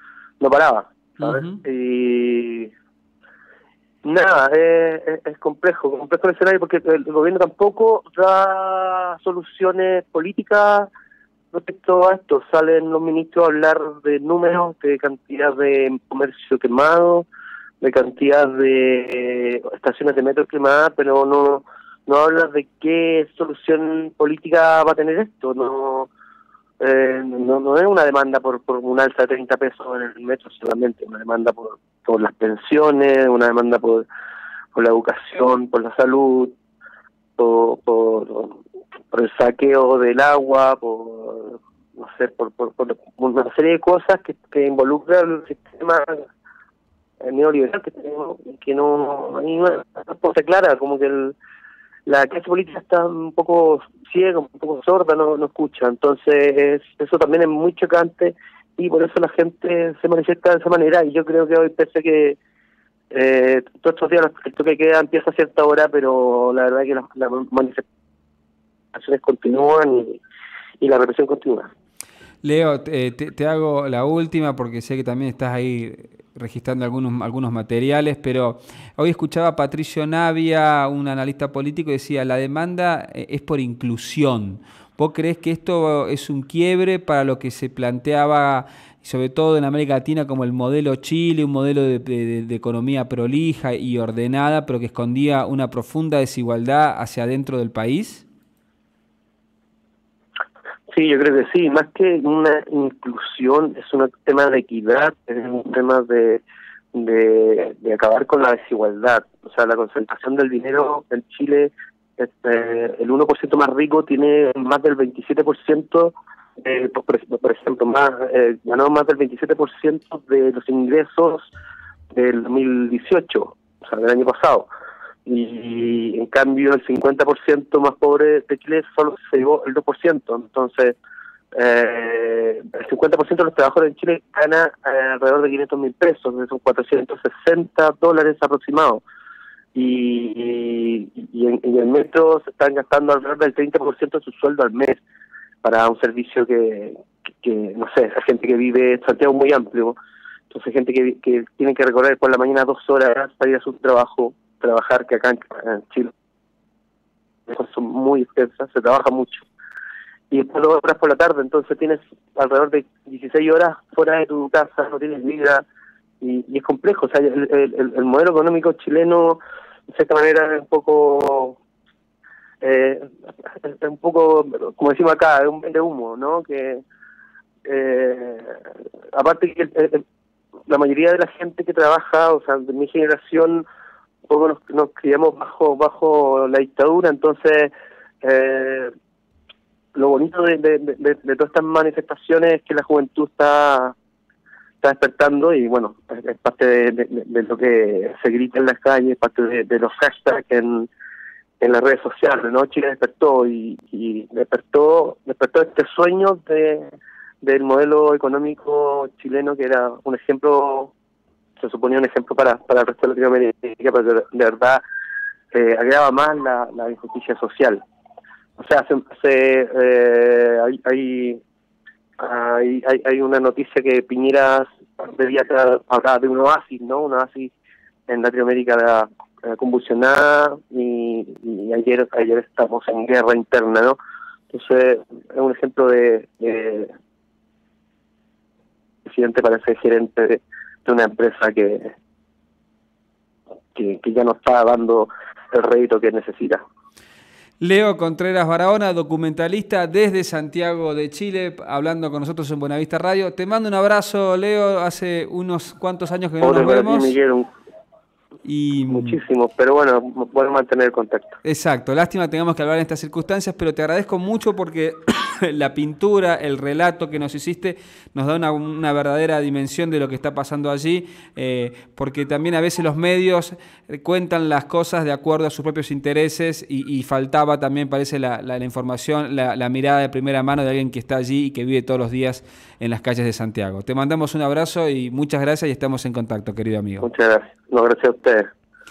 no paraba, ¿sabes? Y nada, es, es, complejo, complejo el escenario porque el, gobierno tampoco da soluciones políticas respecto a esto. Salen los ministros a hablar de números, de cantidad de comercio quemado, de cantidad de estaciones de metro quemadas, pero no no habla de qué solución política va a tener esto, no eh, no, no es una demanda por, por un alza de 30 pesos en el metro solamente, una demanda por, por las pensiones, una demanda por, por la educación, por la salud, por, por, el saqueo del agua, por no sé, por, por, una serie de cosas que, que involucran el sistema neoliberal que tenemos que no, no se clara, como que el la clase política está un poco ciega, un poco sorda, no, no escucha. Entonces, eso también es muy chocante y por eso la gente se manifiesta de esa manera. Y yo creo que hoy, pese que eh, todos estos días esto que queda empieza a cierta hora, pero la verdad es que las, manifestaciones continúan y, y la represión continúa. Leo, te, te, hago la última porque sé que también estás ahí registrando algunos, algunos materiales, pero hoy escuchaba a Patricio Navia, un analista político, y decía, la demanda eh, es por inclusión. ¿Vos crees que esto es un quiebre para lo que se planteaba sobre todo en América Latina como el modelo Chile, un modelo de, economía prolija y ordenada, pero que escondía una profunda desigualdad hacia adentro del país? Sí, yo creo que sí, más que una inclusión, es un tema de equidad, es un tema de, de, acabar con la desigualdad. O sea, la concentración del dinero en Chile, este, el 1% más rico tiene más del 27%, eh, por, por, ejemplo, más eh, ganó más del 27% de los ingresos del 2018, o sea, del año pasado y en cambio el 50% más pobre de Chile solo se llevó el 2%. Entonces, eh, el 50% de los trabajadores en Chile gana eh, alrededor de 500 mil pesos, son 460 dólares aproximados. Y, y, en, el metro se están gastando alrededor del 30% de su sueldo al mes para un servicio que, que, no sé, hay gente que vive en Santiago muy amplio, entonces gente que, que tiene que recorrer por la mañana dos horas para ir a su trabajo, trabajar, que acá en, Chile son muy extensas, se trabaja mucho. Y después dos horas por la tarde, entonces tienes alrededor de 16 horas fuera de tu casa, no tienes vida, y, es complejo. O sea, el, modelo económico chileno, de cierta manera, es un poco eh, es un poco, como decimos acá, es un de humo, ¿no? Que eh, aparte que la mayoría de la gente que trabaja, o sea, de mi generación, poco nos, nos criamos bajo bajo la dictadura, entonces eh, lo bonito de, de, todas estas manifestaciones es que la juventud está está despertando y bueno, es, parte de, lo que se grita en las calles, parte de, los hashtags en, en las redes sociales, ¿no? Chile despertó y, y despertó despertó este sueño de del modelo económico chileno que era un ejemplo se suponía un ejemplo para, para el resto de Latinoamérica, pero de, verdad eh, agrava más la, injusticia social. O sea, se, eh, hay, hay, hay, hay, una noticia que Piñera debía hablar de un oasis, ¿no? Un oasis en Latinoamérica eh, convulsionada y, y, ayer ayer estamos en guerra interna, ¿no? Entonces, es un ejemplo de, de presidente parece gerente de, de una empresa que, que, ya no está dando el rédito que necesita. Leo Contreras Barahona, documentalista desde Santiago de Chile, hablando con nosotros en Buenavista Radio. Te mando un abrazo, Leo. Hace unos cuantos años que no nos vemos. Y, Muchísimo, pero bueno, podemos mantener el contacto. Exacto, lástima tengamos que hablar en estas circunstancias, pero te agradezco mucho porque la pintura, el relato que nos hiciste, nos da una, verdadera dimensión de lo que está pasando allí, eh, porque también a veces los medios cuentan las cosas de acuerdo a sus propios intereses y, faltaba también, parece, la, información, la, mirada de primera mano de alguien que está allí y que vive todos los días en las calles de Santiago. Te mandamos un abrazo y muchas gracias y estamos en contacto, querido amigo. Muchas gracias. No, gracias a ustedes.